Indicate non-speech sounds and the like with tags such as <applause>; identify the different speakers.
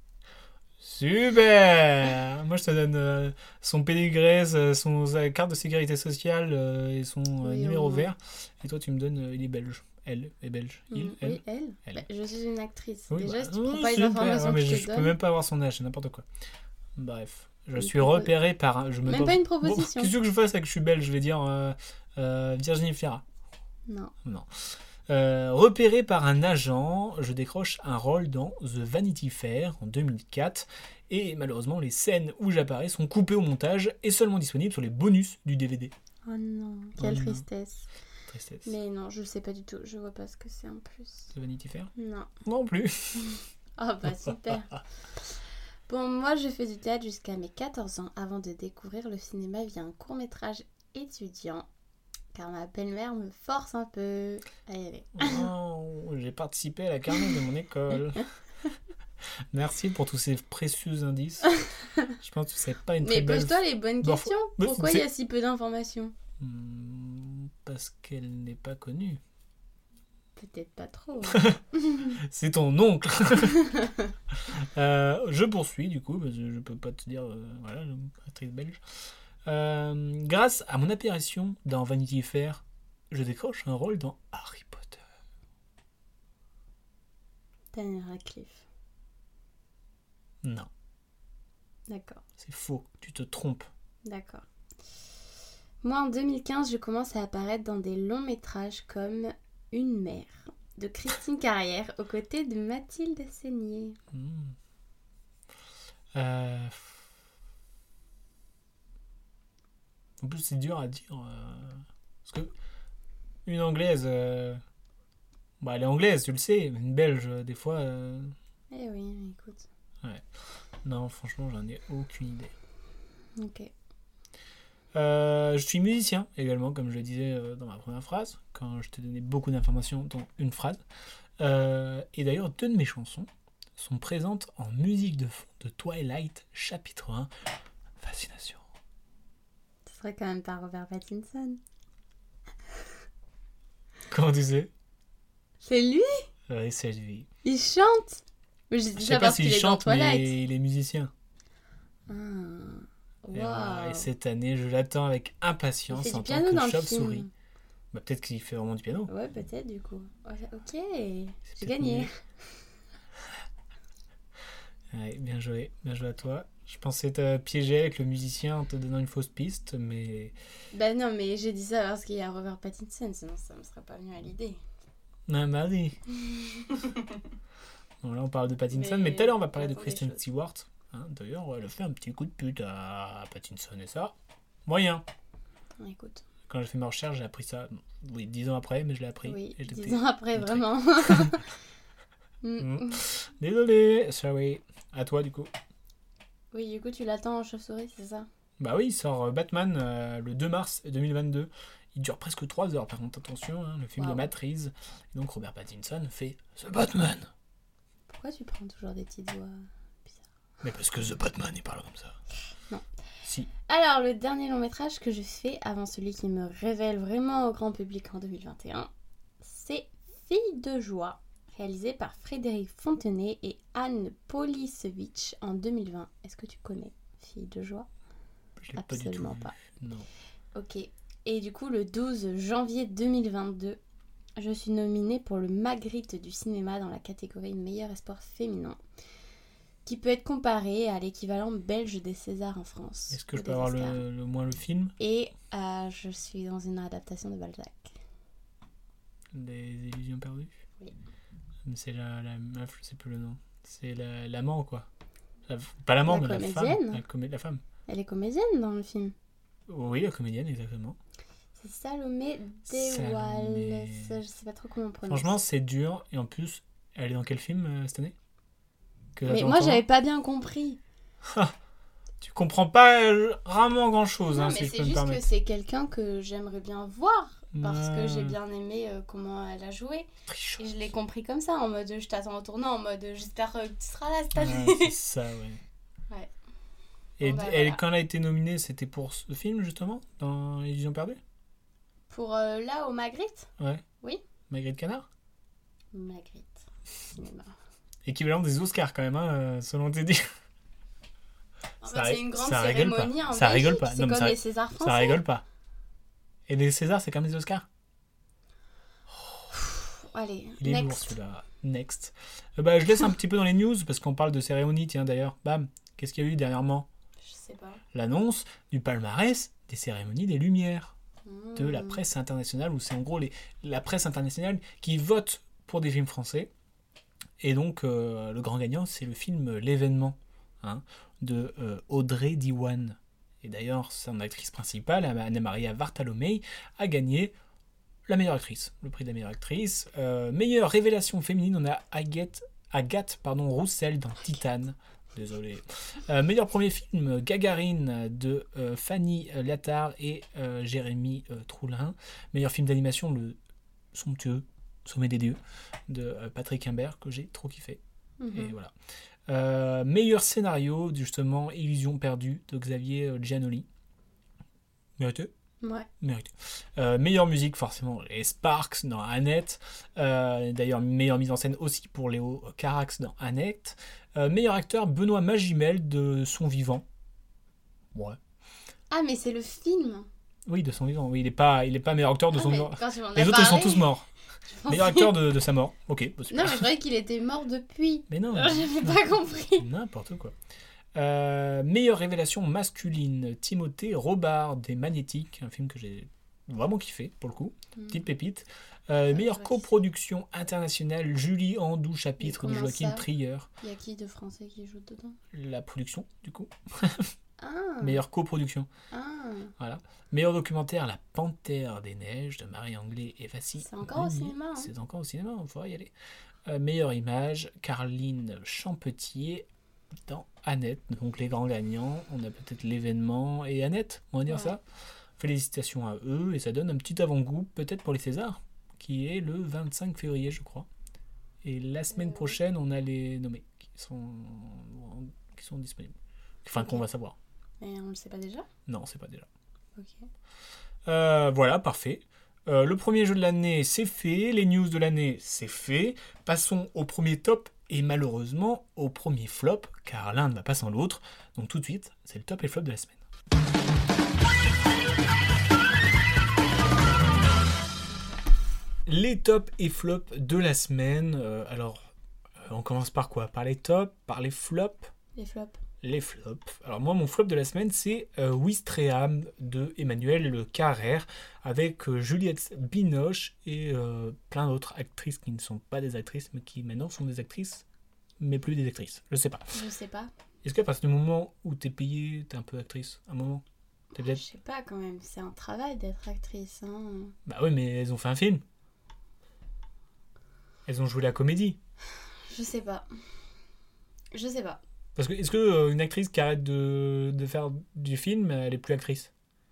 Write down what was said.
Speaker 1: Super Moi je te donne euh, son pédigré, son, sa carte de sécurité sociale euh, et son euh,
Speaker 2: oui,
Speaker 1: numéro oui. vert. Et toi tu me donnes, euh, il est belge. Elle est belge. Il,
Speaker 2: mmh,
Speaker 1: elle.
Speaker 2: Oui, elle. elle. Bah, je suis une actrice.
Speaker 1: Oui, oh,
Speaker 2: Déjà, bah, si tu prends pas les informations
Speaker 1: ouais, mais
Speaker 2: que
Speaker 1: je,
Speaker 2: te
Speaker 1: je
Speaker 2: donne. bah,
Speaker 1: peux même pas avoir son âge, c'est n'importe quoi. Bref, je suis repéré par. Un, je me
Speaker 2: même pas une proposition.
Speaker 1: Bon, Qu'est-ce que je fasse avec que je suis belge Je vais dire euh, Virginie Fira.
Speaker 2: Non.
Speaker 1: Non. Euh, repéré par un agent, je décroche un rôle dans The Vanity Fair en 2004. Et malheureusement, les scènes où j'apparais sont coupées au montage et seulement disponibles sur les bonus du DVD.
Speaker 2: Oh non, quelle oh tristesse.
Speaker 1: Non. Tristesse.
Speaker 2: Mais non, je sais pas du tout, je vois pas ce que c'est en plus.
Speaker 1: The Vanity Fair
Speaker 2: Non.
Speaker 1: Non plus.
Speaker 2: oh
Speaker 1: <laughs>
Speaker 2: bah super. bon, moi j'ai fait du théâtre jusqu'à mes 14 ans avant de découvrir le cinéma via un court métrage étudiant car ma belle-mère me force un peu à y aller.
Speaker 1: Wow, j'ai participé à la carnet de mon
Speaker 2: <laughs>
Speaker 1: école. Merci pour tous ces précieux
Speaker 2: <laughs>
Speaker 1: indices. Je pense que c'est pas une
Speaker 2: Mais
Speaker 1: très belle...
Speaker 2: pose-toi les bonnes bon, questions. Pourquoi il y a si peu d'informations
Speaker 1: Hmm, Parce qu'elle n'est pas connue.
Speaker 2: Peut-être pas trop. hein.
Speaker 1: <laughs> c'est ton oncle. <laughs> euh, je poursuis du coup, parce que je peux pas te dire. Euh, voilà, actrice belge. Euh, grâce à mon apparition dans Vanity Fair, je décroche un rôle dans Harry Potter.
Speaker 2: Daniel Radcliffe.
Speaker 1: Non.
Speaker 2: D'accord.
Speaker 1: C'est faux, tu te trompes.
Speaker 2: D'accord. Moi, en 2015, je commence à apparaître dans des longs métrages comme Une mère de Christine Carrière aux côtés de Mathilde Seigné.
Speaker 1: Mmh. Euh... En plus, c'est dur à dire. euh, parce que une anglaise. euh, bah, elle est anglaise, tu le sais. mais Une belge, euh, des fois. euh,
Speaker 2: Eh oui, écoute.
Speaker 1: Non, franchement, j'en ai aucune idée.
Speaker 2: Ok.
Speaker 1: Euh, je suis musicien également, comme je le disais euh, dans ma première phrase, quand je te donnais beaucoup d'informations dans une phrase. Euh, et d'ailleurs, deux de mes chansons sont présentes en musique de fond de Twilight, chapitre 1, Fascination.
Speaker 2: Ce serait quand même pas Robert Pattinson.
Speaker 1: Comment tu sais Euh,
Speaker 2: C'est lui
Speaker 1: Oui, c'est lui.
Speaker 2: Il chante Mais je
Speaker 1: Je
Speaker 2: dis
Speaker 1: sais
Speaker 2: ça
Speaker 1: pas
Speaker 2: parce
Speaker 1: s'il
Speaker 2: qu'il est dans
Speaker 1: chante,
Speaker 2: Twilight.
Speaker 1: mais Eh il est musicien.
Speaker 2: Ah.
Speaker 1: Et, voilà,
Speaker 2: Waouh.
Speaker 1: et cette année, je l'attends avec
Speaker 2: Ah, Il
Speaker 1: impatience
Speaker 2: fait
Speaker 1: en
Speaker 2: du
Speaker 1: tant
Speaker 2: piano dans
Speaker 1: que
Speaker 2: le
Speaker 1: chauve-souris.
Speaker 2: film.
Speaker 1: Bah, Peut-être qu'il fait vraiment du piano.
Speaker 2: Ouais, peut-être du coup. Ouais, Ok, j'ai
Speaker 1: peut-être
Speaker 2: gagné.
Speaker 1: <laughs> Ouais, bien joué, bien joué à toi. Je pensais te piéger avec le musicien en te donnant une fausse piste, mais
Speaker 2: Bah non, mais j'ai dit ça parce qu'il y a Robert Pattinson, sinon ça me serait pas venu à l'idée.
Speaker 1: Non, bah
Speaker 2: <laughs>
Speaker 1: oui. bon, là, on parle de Pattinson, mais
Speaker 2: Mais
Speaker 1: tout à l'heure, on va parler de
Speaker 2: j'attends des
Speaker 1: Kristen
Speaker 2: choses.
Speaker 1: Stewart. hein. D'ailleurs, elle a fait un petit coup de pute à Pattinson et ça. Moyen.
Speaker 2: Écoute,
Speaker 1: Quand j'ai fait ma recherche, j'ai appris ça. bon, Oui, dix ans après, mais je l'ai appris.
Speaker 2: oui,
Speaker 1: Et j'étais-
Speaker 2: dix ans après,
Speaker 1: contré.
Speaker 2: vraiment. <laughs> Mm.
Speaker 1: Mm. Désolé, sorry. À toi, du coup.
Speaker 2: Oui, du coup, tu l'attends en chauve-souris, c'est ça
Speaker 1: Bah oui, il sort euh, Batman euh, le 2 mars 2022. Il dure presque 3 heures, par contre, attention, hein, le film de
Speaker 2: Wow.
Speaker 1: Matrice. Et donc Robert Pattinson fait The Batman.
Speaker 2: Pourquoi tu prends toujours des petites voix
Speaker 1: Mais parce que The Batman, il parle comme ça.
Speaker 2: Non.
Speaker 1: Si.
Speaker 2: Alors, le dernier long métrage que je fais avant celui qui me révèle vraiment au grand public en 2021, c'est Fille de joie, réalisé par Frédéric Fontenay et Anne Polisevich en 2020. Est-ce que tu connais Fille de joie
Speaker 1: Je l'ai pas du tout.
Speaker 2: Absolument
Speaker 1: vu.
Speaker 2: pas.
Speaker 1: Non.
Speaker 2: Ok. Et du coup, le 12 janvier 2022, je suis nominée pour le Magritte du cinéma dans la catégorie meilleur espoir féminin, qui peut être comparé à l'équivalent belge des Césars en France.
Speaker 1: Est-ce que
Speaker 2: ou
Speaker 1: je
Speaker 2: des
Speaker 1: peux avoir
Speaker 2: Oscars.
Speaker 1: le, le moins le film
Speaker 2: Et euh, je suis dans une adaptation de Balzac.
Speaker 1: des illusions perdues
Speaker 2: Oui.
Speaker 1: Mais C'est la, la meuf, je sais plus le nom. C'est la- l'amant, quoi. La- pas l'amant,
Speaker 2: La
Speaker 1: mais la femme.
Speaker 2: comédienne
Speaker 1: La, comé- la femme.
Speaker 2: Elle est comédienne dans le film.
Speaker 1: Oui, la comédienne, exactement.
Speaker 2: C'est Salomé
Speaker 1: Salomé.
Speaker 2: Dewal. Je sais pas trop comment on prononce.
Speaker 1: Franchement, c'est dur. Et en plus, elle est dans quel film euh, cette année Que
Speaker 2: mais
Speaker 1: j'attends
Speaker 2: moi
Speaker 1: encore.
Speaker 2: j'avais pas bien compris.
Speaker 1: Tu comprends pas euh, vraiment grand chose,
Speaker 2: Non,
Speaker 1: hein,
Speaker 2: mais
Speaker 1: si je
Speaker 2: c'est
Speaker 1: peux me
Speaker 2: juste que
Speaker 1: permettre.
Speaker 2: c'est quelqu'un que j'aimerais bien voir parce
Speaker 1: Ouais.
Speaker 2: que j'ai bien aimé euh, comment elle a joué.
Speaker 1: Trichon.
Speaker 2: Et je l'ai compris comme ça, en mode je t'attends au tournant, en mode j'espère euh, que tu seras là cette
Speaker 1: Ouais, c'est
Speaker 2: année. <laughs>
Speaker 1: ça, ouais.
Speaker 2: Ouais.
Speaker 1: Et
Speaker 2: Bon, bah,
Speaker 1: elle,
Speaker 2: voilà.
Speaker 1: quand elle a été nominée, c'était pour ce film, justement, dans Illusion perdue
Speaker 2: Pour euh, là, au Magritte
Speaker 1: Ouais.
Speaker 2: Oui.
Speaker 1: Magritte Canard
Speaker 2: Magritte. Cinéma.
Speaker 1: Équivalent des Oscars, quand même, hein, euh, selon tes dires.
Speaker 2: En
Speaker 1: Ça
Speaker 2: fait,
Speaker 1: ri-
Speaker 2: c'est une grande
Speaker 1: ça rigole pas.
Speaker 2: cérémonie en
Speaker 1: Ça rigole
Speaker 2: Belgique,
Speaker 1: pas.
Speaker 2: C'est
Speaker 1: Non, mais
Speaker 2: comme
Speaker 1: ça-
Speaker 2: les Césars français.
Speaker 1: Ça rigole pas. Et les Césars, c'est comme les Oscars.
Speaker 2: Pff, Allez,
Speaker 1: Il est lourd,
Speaker 2: next.
Speaker 1: celui-là. Next. Euh, bah, je laisse un petit peu dans les news, parce qu'on parle de cérémonie, tiens, d'ailleurs. Bam. Qu'est-ce qu'il y a eu dernièrement
Speaker 2: Je sais pas.
Speaker 1: L'annonce du palmarès des cérémonies des Lumières. de la
Speaker 2: Hmm.
Speaker 1: presse internationale, où c'est en gros les, la presse internationale qui vote pour des films français. Et donc, euh, le grand gagnant, c'est le film euh, L'événement hein, de euh, Audrey Diwan. Et d'ailleurs, son actrice principale, Anna Maria Vartalomei, a gagné la meilleure actrice, le prix de la meilleure actrice. Euh, meilleure révélation féminine, on a Agathe, Agathe pardon, Roussel dans Titane. Désolé. Euh, meilleur premier film, euh, Gagarine euh, de euh, Fanny euh, Latard et euh, Jérémy euh, Troulin. Meilleur film d'animation, Le Somptueux, Sommet des Dieux, de euh, Patrick Imbert, que j'ai trop kiffé.
Speaker 2: Mhm.
Speaker 1: Et voilà. Euh, meilleur scénario, justement, Illusion perdue, de Xavier euh, Giannoli. Mérité
Speaker 2: Ouais.
Speaker 1: Mérité. Euh, meilleure musique, forcément, les Sparks dans Annette. Euh, D'ailleurs, meilleure mise en scène aussi pour Léo Carax dans Annette. Euh, meilleur acteur, Benoît Magimel de Son Vivant. Ouais.
Speaker 2: Ah, mais c'est le film.
Speaker 1: Oui, de Son Vivant. Oui, il n'est pas, il est pas meilleur acteur de
Speaker 2: Ah,
Speaker 1: Son
Speaker 2: mais
Speaker 1: Vivant.
Speaker 2: quand tu m'en as
Speaker 1: Les autres, ils sont
Speaker 2: parlé,
Speaker 1: tous
Speaker 2: <laughs>
Speaker 1: morts.
Speaker 2: je pensais-
Speaker 1: Meilleur acteur de, de sa mort. Ok, bah, super.
Speaker 2: Non, mais je croyais qu'il était mort depuis.
Speaker 1: Mais
Speaker 2: <laughs>
Speaker 1: non.
Speaker 2: Alors, j'avais pas compris.
Speaker 1: N'importe quoi. Euh, meilleure révélation masculine, Timothée Robard des Magnétiques, un film que j'ai vraiment kiffé pour le coup, petite pépite. Euh,
Speaker 2: Ouais,
Speaker 1: meilleure
Speaker 2: ouais.
Speaker 1: coproduction internationale, Julie Andou, chapitre de
Speaker 2: comment
Speaker 1: Joachim
Speaker 2: ça
Speaker 1: Trier,
Speaker 2: Il y a qui de français qui joue dedans
Speaker 1: la production du coup.
Speaker 2: Ah,
Speaker 1: Meilleure coproduction.
Speaker 2: ah.
Speaker 1: Meilleur documentaire, La Panthère des Neiges de Marie Anglais et Vassi.
Speaker 2: C'est encore au
Speaker 1: Lamy.
Speaker 2: cinéma, hein.
Speaker 1: C'est encore au cinéma, on pourra y aller. Euh, meilleure image, Carline Champetier dans Annette. Donc les grands gagnants, on a peut-être l'événement et Annette, on va dire
Speaker 2: Ouais.
Speaker 1: ça. Félicitations à eux et ça donne un petit avant-goût peut-être pour les Césars, qui est le 25 février je crois. Et la
Speaker 2: Euh,
Speaker 1: semaine prochaine, on a les nommés qui sont, qui sont disponibles. Enfin qu'on va savoir.
Speaker 2: Mais on le sait pas déjà
Speaker 1: Non, c'est pas déjà.
Speaker 2: Ok.
Speaker 1: Euh, voilà, parfait. Euh, le premier jeu de l'année, c'est fait. Les news de l'année, c'est fait. Passons au premier top et malheureusement au premier flop, car l'un ne va pas sans l'autre. Donc tout de suite, c'est le top et flop de la semaine. Les tops et flops de la semaine. Euh, alors, euh, on commence par quoi Par les tops, par les flops
Speaker 2: Les flops.
Speaker 1: les flops. Alors moi, mon flop de la semaine, c'est euh, Wistreham de Emmanuel Carrère avec euh, Juliette Binoche et euh, plein d'autres actrices qui ne sont pas des actrices, mais qui maintenant sont des actrices, mais plus des actrices. Je sais pas.
Speaker 2: Je sais pas.
Speaker 1: Est-ce qu'à partir du moment où t'es payée, t'es un peu actrice Un moment T'es
Speaker 2: Je
Speaker 1: peut-être...
Speaker 2: sais pas quand même. C'est un travail d'être actrice. Hein.
Speaker 1: Bah oui, mais elles ont fait un film. Elles ont joué la comédie.
Speaker 2: Je sais pas. Je sais pas.
Speaker 1: Parce que est-ce que euh, une actrice qui arrête de, de faire du film, elle est plus actrice